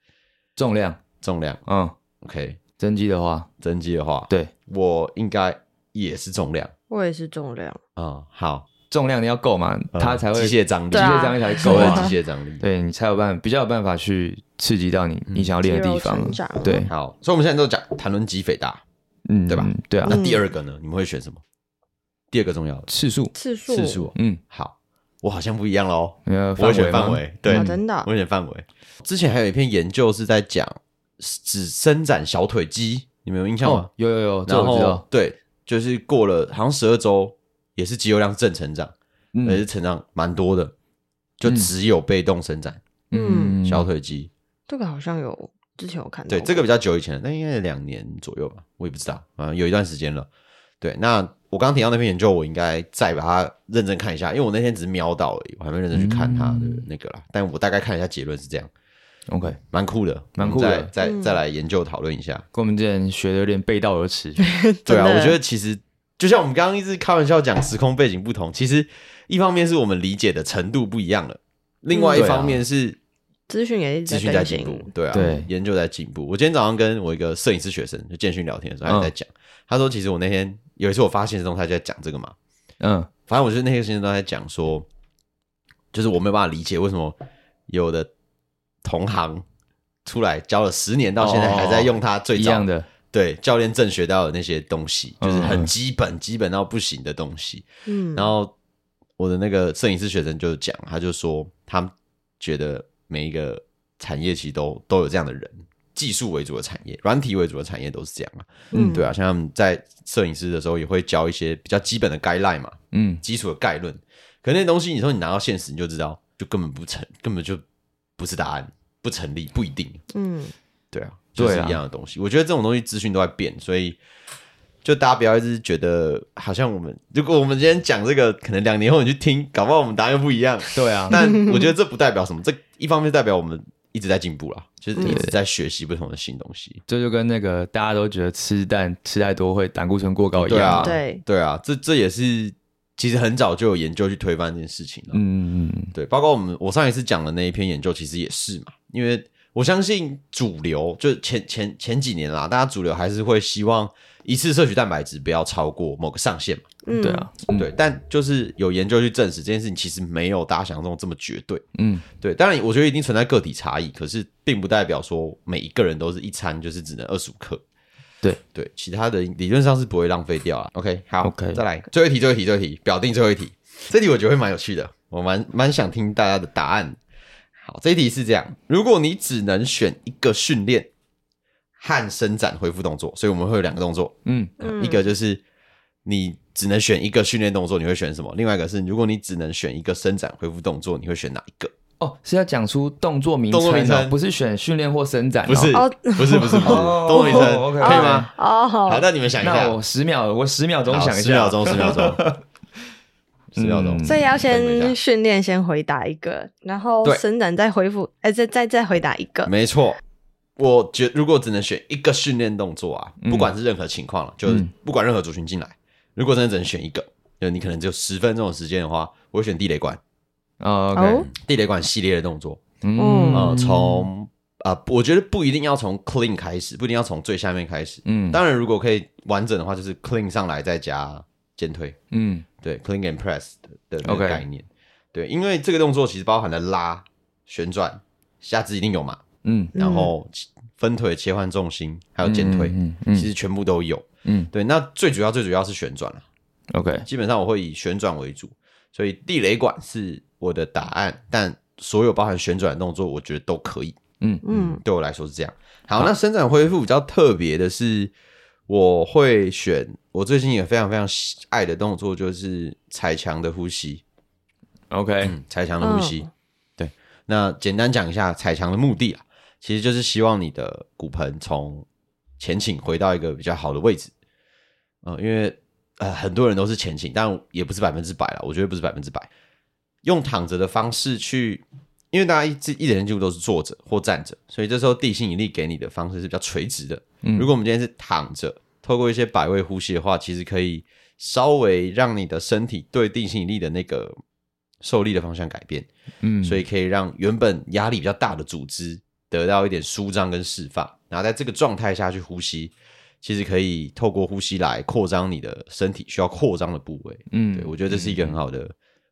重量，重量嗯， ，OK，增肌的话，增肌的话，对，我应该也是重量我也是重量，啊、好，重量你要够嘛，呃它才会机械张力，对机啊械张力才所够谓的啊，机械张力，对你才有办比较有办法去刺激到嗯你你想要练的地方肌肉成长，对，好，所以我们现在都讲谈论肌肥大，嗯，对吧？对啊，那第二个呢？你们会选什么？第二个重要的次数，次数，次数。哦嗯，好，我好像不一样喽。你的我会选吗啊范围，对，哦真的哦我会选范围。之前还有一篇研究是在讲只伸展小腿肌，你们有印象吗哦？，有有有，这啊然我知道后，对，就是过了好像十二周，也是肌肉量正成长，嗯也是成长蛮多的，就只有被动伸展嗯小腿肌。这个好像有之前有看到过，嗯对，这个比较久以前了，那应该两年左右吧，我也不知道，啊，有一段时间了。对，那我刚刚提到那篇研究，我应该再把它认真看一下，因为我那天只是瞄到而已，我还没认真去看它的嗯那个啦。但我大概看了一下结论是这样， OK，跟蛮酷的，蛮酷的我们再再嗯再来研究讨论一 下。我们之前学的有点背道而驰，对啊，真的我觉得其实就像我们刚刚一直开玩笑讲时空背景不同，其实一方面是我们理解的程度不一样了，另外一对啊方面是资讯也一资直讯在更进步新，，对啊，对研究在进步。我今天早上跟我一个摄影师学生就建训聊天的时候，他嗯也在讲，他说其实我那天有一次我发现动态就在讲这个嘛，嗯，反正我就是那些现在都在讲说，就是我没有办法理解为什么有的同行出来教了十年到现在哦还在用他最一早样的，对教练证学到的那些东西，就是很嗯基本、基本到不行的东西。嗯，然后我的那个摄影师学生就讲，他就说他们觉得每一个产业其实都都有这样的人，技术为主的产业、软体为主的产业都是这样啊。嗯对啊，像他们在摄影师的时候也会教一些比较基本的 guideline 嘛，嗯，基础的概论。可那些东西，你说你拿到现实，你就知道，就根本不成，根本就不是答案，不成立，不一定。嗯，对啊，就是对啊一样的东西。我觉得这种东西资讯都在变，所以就大家不要一直觉得好像我们，如果我们今天讲这个，可能两年后你去听，搞不好我们答案又不一样。对啊，但我觉得这不代表什么，这一方面代表我们一直在进步啦，就是一嗯直在学习不同的新东西。这就跟那个大家都觉得吃蛋吃太多会胆固醇过高一对啊，样，对对啊，这这也是其实很早就有研究去推翻这件事情了。嗯，嗯，嗯对，包括我们我上一次讲的那一篇研究，其实也是嘛，因为我相信主流就前前前几年啦，大家主流还是会希望一次摄取蛋白质不要超过某个上限嘛，嗯，对，啊，嗯，对。但就是有研究去证实这件事情其实没有大家想象中这么绝对，嗯，对。当然，我觉得一定存在个体差异，可是并不代表说每一个人都是一餐就是只能二十五克。对对，其他的理论上是不会浪费掉啊。OK，好 OK 再来最后一题，最后一题，最后一题，表定最后一题。这题我觉得会蛮有趣的，我蛮蛮想听大家的答案。好，这一题是这样：如果你只能选一个训练和伸展恢复动作，所以我们会有两个动作，嗯，嗯一个就是你只能选一个训练动作，你会选什么？另外一个是，如果你只能选一个伸展恢复动作，你会选哪一个？哦，是要讲出动作名动作名称哦称，不是选训练或伸展哦，不是，哦不是，不是，不是，哦动作名哦称，OK 可以吗？哦，好，好那你们想一下那，我十秒，我十秒钟想一下，十秒，钟，十秒钟， 十秒钟，嗯所以要等一先下训练，先回答一个，然后对伸展再回复，哎、再再再回答一个。没错。我觉如果只能选一个训练动作啊，嗯不管是任何情况了，就是嗯不管任何族群进来，如果真的只能选一个，就你可能只有十分钟的时间的话，我会选地雷管， 哦，OK，哦地雷管系列的动作，嗯，呃，从啊、呃我觉得不一定要从 clean 开始，不一定要从最下面开始。嗯，当然，如果可以完整的话，就是 clean 上来再加肩推，嗯对 clean and press 的的那个 OK 概念。对，因为这个动作其实包含了拉、旋转、下肢一定有嘛，嗯，然后分腿切换重心，还有减腿，嗯其嗯实全部都有。嗯对，那最主要最主要是旋转了， ，OK，基本上我会以旋转为主，所以地雷管是我的答案，但所有包含旋转的动作，我觉得都可以。嗯嗯对我来说是这样。好，那伸展恢复比较特别的是，我会选我最近也非常非常喜爱的动作，就是踩墙的呼吸。 ，OK，嗯，踩墙的呼吸。嗯对，那简单讲一下踩墙的目的啊，其实就是希望你的骨盆从前倾回到一个比较好的位置。嗯、因为呃很多人都是前倾，但也不是百分之百了，我觉得不是百分之百。用躺着的方式去，因为大家一直一整天几乎都是坐着或站着，所以这时候地心引力给你的方式是比较垂直的。嗯如果我们今天是躺着，透过一些百位呼吸的话，其实可以稍微让你的身体对地心引力的那个受力的方向改变，嗯，所以以可以让原本压力比较大的组织得到一点舒张跟释放，然后在这个状态下去呼吸，其实可以透过呼吸来扩张你的身体需要扩张的部位。嗯对我觉得这是一个很好的。